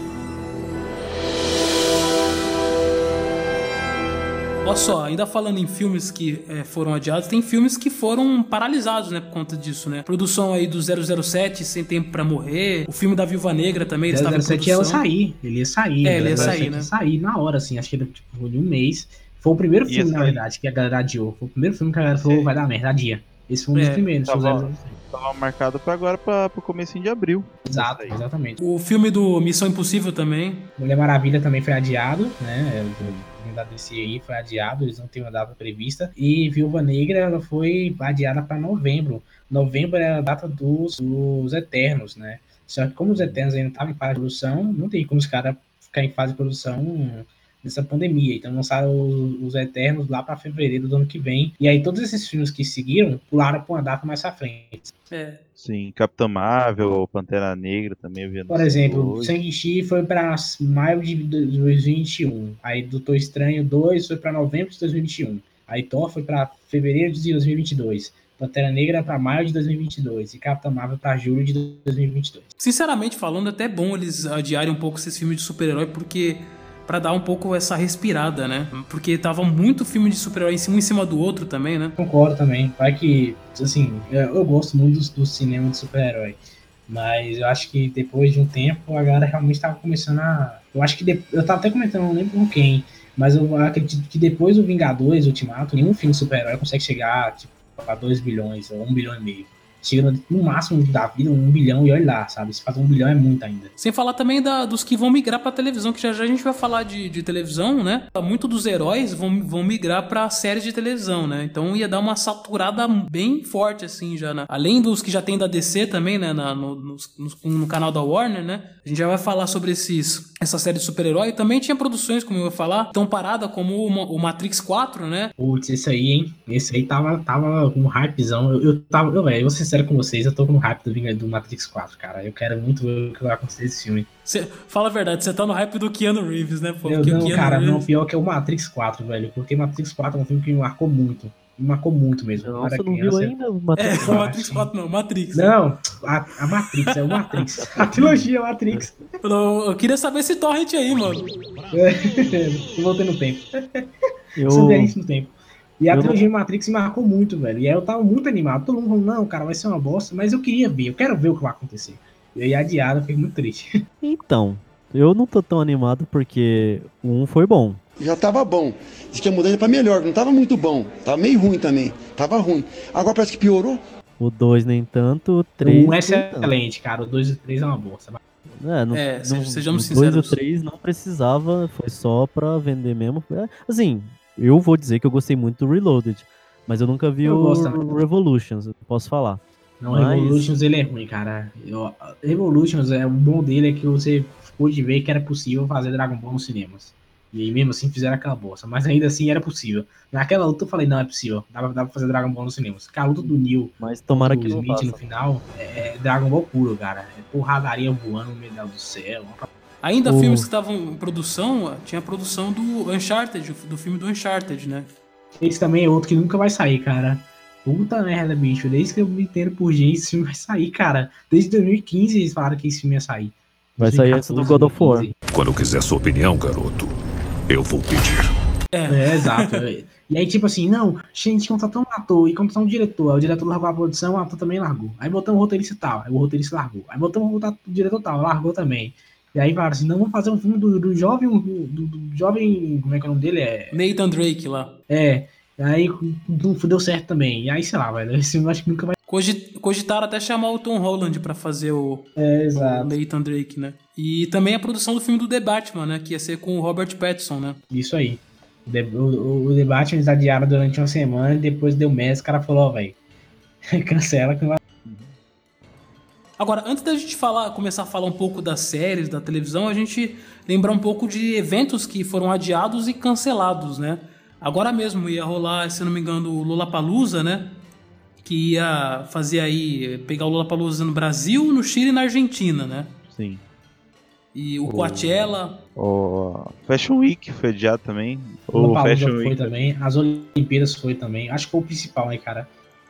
Olha só, ainda falando em filmes que eh, foram adiados, tem filmes que foram paralisados, né, por conta disso, né? Produção aí do 007, Sem Tempo Pra Morrer, o filme da Viúva Negra também, ele estava em 007 ia produção. sair, ele ia sair. É, ele ia 007 sair, né? ia sair na hora, assim, acho que era tipo de um mês. Foi o primeiro Ia filme, na verdade, que a galera adiou. Foi o primeiro filme que a galera falou, Sim. vai dar merda, adia. Esse foi um dos É, primeiros. tá. 007. Tava marcado pra agora, pra, pro comecinho de abril. Exato, exatamente. O filme do Missão Impossível também. Mulher Maravilha também foi adiado, né? Da DC aí foi adiado, eles não têm uma data prevista. E Viúva Negra ela foi adiada para novembro. Novembro era a data dos, dos Eternos, né? Só que como os Eternos ainda estavam em fase de produção, não tem como os caras ficar em fase de produção nessa pandemia. Então lançaram os, os Eternos lá para fevereiro do ano que vem. E aí todos esses filmes que seguiram pularam para uma data mais à frente. É. Sim, Capitã Marvel, Pantera Negra também. eu Por exemplo. Shang-Chi foi para maio de 2021. Aí Doutor Estranho 2 foi para novembro de 2021. Aí Thor foi para fevereiro de 2022. Pantera Negra para maio de 2022. E Capitã Marvel para julho de 2022. Sinceramente falando, até é bom eles adiarem um pouco esses filmes de super-herói, porque Pra dar um pouco essa respirada, né? Porque tava muito filme de super-herói em cima, um em cima do outro também, né? Concordo também. Vai que, assim, eu eu gosto muito do, cinema de super-herói. Mas eu acho que depois de um tempo a galera realmente tava começando a. Eu acho que. de- Eu tava até comentando, não lembro com quem. Mas eu acredito que depois do Vingadores Ultimato, nenhum filme super-herói consegue chegar tipo, a 2 bilhões ou 1 bilhão e meio. Chega no, no máximo da vida, 1 bilhão e olha lá, sabe? Se fazer 1 bilhão é muito ainda. Sem falar também da- dos que vão migrar pra televisão, que já já a gente vai falar de, de televisão, né? Muito dos heróis vão, vão migrar pra séries de televisão, né? Então ia dar uma saturada bem forte, assim, já. né? Além dos que já tem da DC também, né? Na- no, nos- nos- no canal da Warner, né? A gente já vai falar sobre esses, essa série de super-herói. Também tinha produções, como eu ia falar, tão parada como o, Ma- o Matrix 4, né? Putz, esse aí, hein? Esse aí tava, tava com um hypezão. Eu, eu tava, eu, velho, eu vou ser sincero com vocês, eu tô com um hype do, do Matrix 4, cara. Eu quero muito ver o que vai acontecer nesse filme. Cê, fala a verdade, você tá no hype do Keanu Reeves, né? Pô, Eu, não, cara, não, Reeves- pior que é o Matrix 4, velho. Porque Matrix 4 é um filme que me marcou muito. Me marcou muito mesmo. Nossa, não viu criança. ainda? o É, Matrix eu Matrix acho. 4 não, Matrix. Não, a, a Matrix, é o Matrix. A trilogia Matrix. Eu, eu queria saber esse torrent aí, mano. eu voltei no tempo. Eu, isso no tempo. E a eu trilogia Matrix me marcou muito, velho. E aí eu tava muito animado. Todo mundo falando, não, cara, vai ser uma bosta. Mas eu queria ver, eu quero ver o que vai acontecer. E aí adiado, eu fiquei muito triste. Então, eu não tô tão animado porque o 1 foi bom. Já tava bom. Diz que ia mudando pra melhor, não tava muito bom. Tava meio ruim também. Tava ruim. Agora parece que piorou. O 2 nem tanto, o 3 um é excelente, cara. O 2 e o 3 é uma bosta. É, não, É, não, sejamos o 2 e o sinceros. 3 não precisava, foi só pra vender mesmo. É, assim, eu vou dizer que eu gostei muito do Reloaded, mas eu nunca vi Eu o. Revolutions, eu posso falar. Não, Mas- Revolutions ele é ruim, cara. Eu, Revolutions, é, o bom dele é que você pôde ver que era possível fazer Dragon Ball nos cinemas. E aí mesmo assim fizeram aquela bosta. Mas ainda assim era possível. Naquela luta eu falei, não, é possível. Dá pra, dá pra fazer Dragon Ball nos cinemas. Porque a luta do Neil Mas tomara do que Smith no final é, é Dragon Ball puro, cara. É porradaria voando no meio do céu. Ainda O- filmes que estavam em produção, tinha a produção do Uncharted, do filme do Uncharted, né? Esse também é outro que nunca vai sair, cara. Puta merda, bicho. Desde que eu me entendo por gente, esse filme vai sair, cara. Desde 2015 eles falaram que esse filme ia sair. Vai sair antes do God of War. 2015. Quando quiser sua opinião, garoto, eu vou pedir. É, exato. e aí, tipo assim, não, gente, contratou um ator e contratou um diretor. Aí o diretor largou a produção, o ator também largou. Aí botamos um roteirista tal, aí o roteirista largou. Aí botamos o diretor tal, largou também. E aí falaram assim, não, vamos fazer um filme do, do jovem, do, do jovem, como é que é o nome dele? É, Nathan Drake lá. é. Aí não deu certo também. E aí, sei lá, velho, esse filme eu acho que nunca vai... Cogi- Cogitaram até chamar o Tom Holland pra fazer o, É, o exato. Nathan Drake, né? E também a produção do filme do The Batman, né? Que ia ser com o Robert Pattinson, né? Isso aí. O, o, o debate eles adiaram durante uma semana e depois deu mês, o cara falou, ó, velho, cancela que vai Agora, antes da gente falar, começar a falar um pouco das séries, da televisão, a gente lembrar um pouco de eventos que foram adiados e cancelados, né? Agora mesmo ia rolar, se não me engano, o Lollapalooza, né? Que ia fazer aí, pegar o Lollapalooza no Brasil, no Chile e na Argentina, né? Sim. E o Coachella, O Fashion Week foi adiado também. O O Fashion foi Week. também, as Olimpíadas foi também. Acho que foi o principal, né, cara?